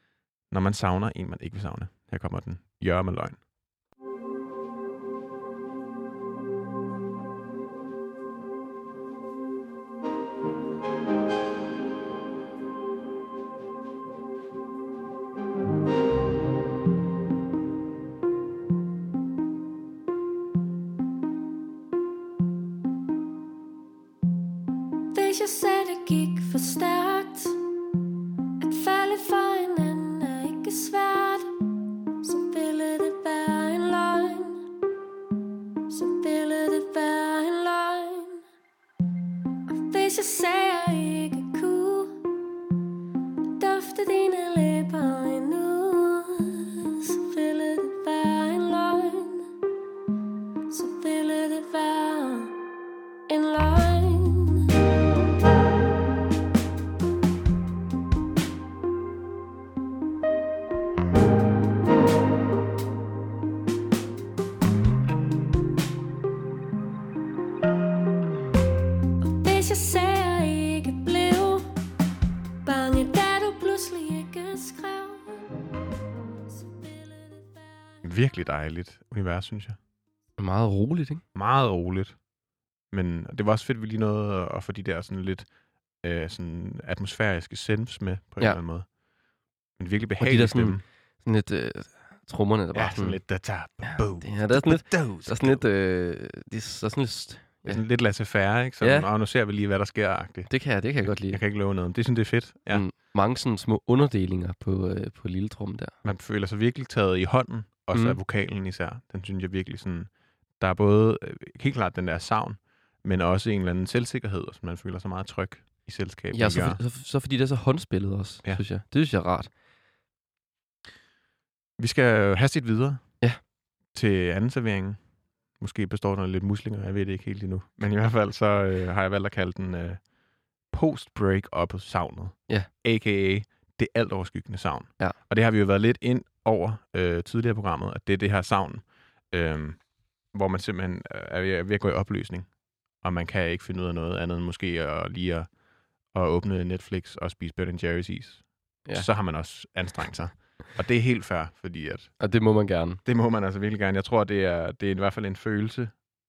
Når man savner en, man ikke vil savne. Her kommer den. Jørge med løgn. Hvis jeg sagde, det gik for stærkt At falde for en anden er ikke svært Så ville det være en løgn Så ville det være en løgn Og hvis jeg sagde, jeg ikke kunne Dufte dine læber endnu Så ville det være en løgn Så ville det være en løgn Hvis jeg sagde, jeg ikke blev bange, da du pludselig ikke skrev. så ville det være- Virkelig dejligt univers, synes jeg. Meget roligt, ikke? Meget roligt. Men det var også fedt, at vi lige nåede at få de der sådan lidt øh, sådan atmosfæriske sense med på en Ja. eller anden måde. Men virkelig der behagelig sådan- stemme. Sådan lidt øh, trommerne, der bare Ja, sådan lidt da ta Ja, bo. det- ja, der er sådan lidt- Der er sådan lidt, Det øh, det er sådan lidt, st- er sådan lidt laissez-faire, ikke? Sådan, Ja. ja. nu ser vi lige, hvad der sker, -agtigt. det kan jeg, det kan jeg godt lide. Jeg kan ikke love noget, men det synes det er fedt. Ja. Mm. Mange sådan små underdelinger på, øh, på lille trum der. man føler sig virkelig taget i hånden, og så Mm. er vokalen især. Den synes jeg virkelig sådan, der er både øh, helt klart den der savn, men også en eller anden selvsikkerhed, og sådan, man føler sig meget tryg i selskabet. Ja, så, for, så, så fordi det er så håndspillet også, Ja. ja. synes jeg. Det synes jeg er rart. Vi skal hastigt videre Ja. til anden serveringen. Måske består den af lidt muslinger, jeg ved det ikke helt endnu. Men i hvert fald så øh, har jeg valgt at kalde den øh, post-break-up-savnet. Ja. A.k.a. det alt overskyggende savn. Ja. Og det har vi jo været lidt ind over øh, tidligere i programmet, at det er det her savn, øh, hvor man simpelthen øh, er ved, er ved at gå i opløsning, og man kan ikke finde ud af noget andet end måske at lige at, at åbne Netflix og spise Ben Jerry's is. Ja. Ja. Så har man også anstrengt sig. Og det er helt fair, fordi at Og det må man gerne. det må man altså virkelig gerne. Jeg tror, det er, det er i hvert fald en følelse,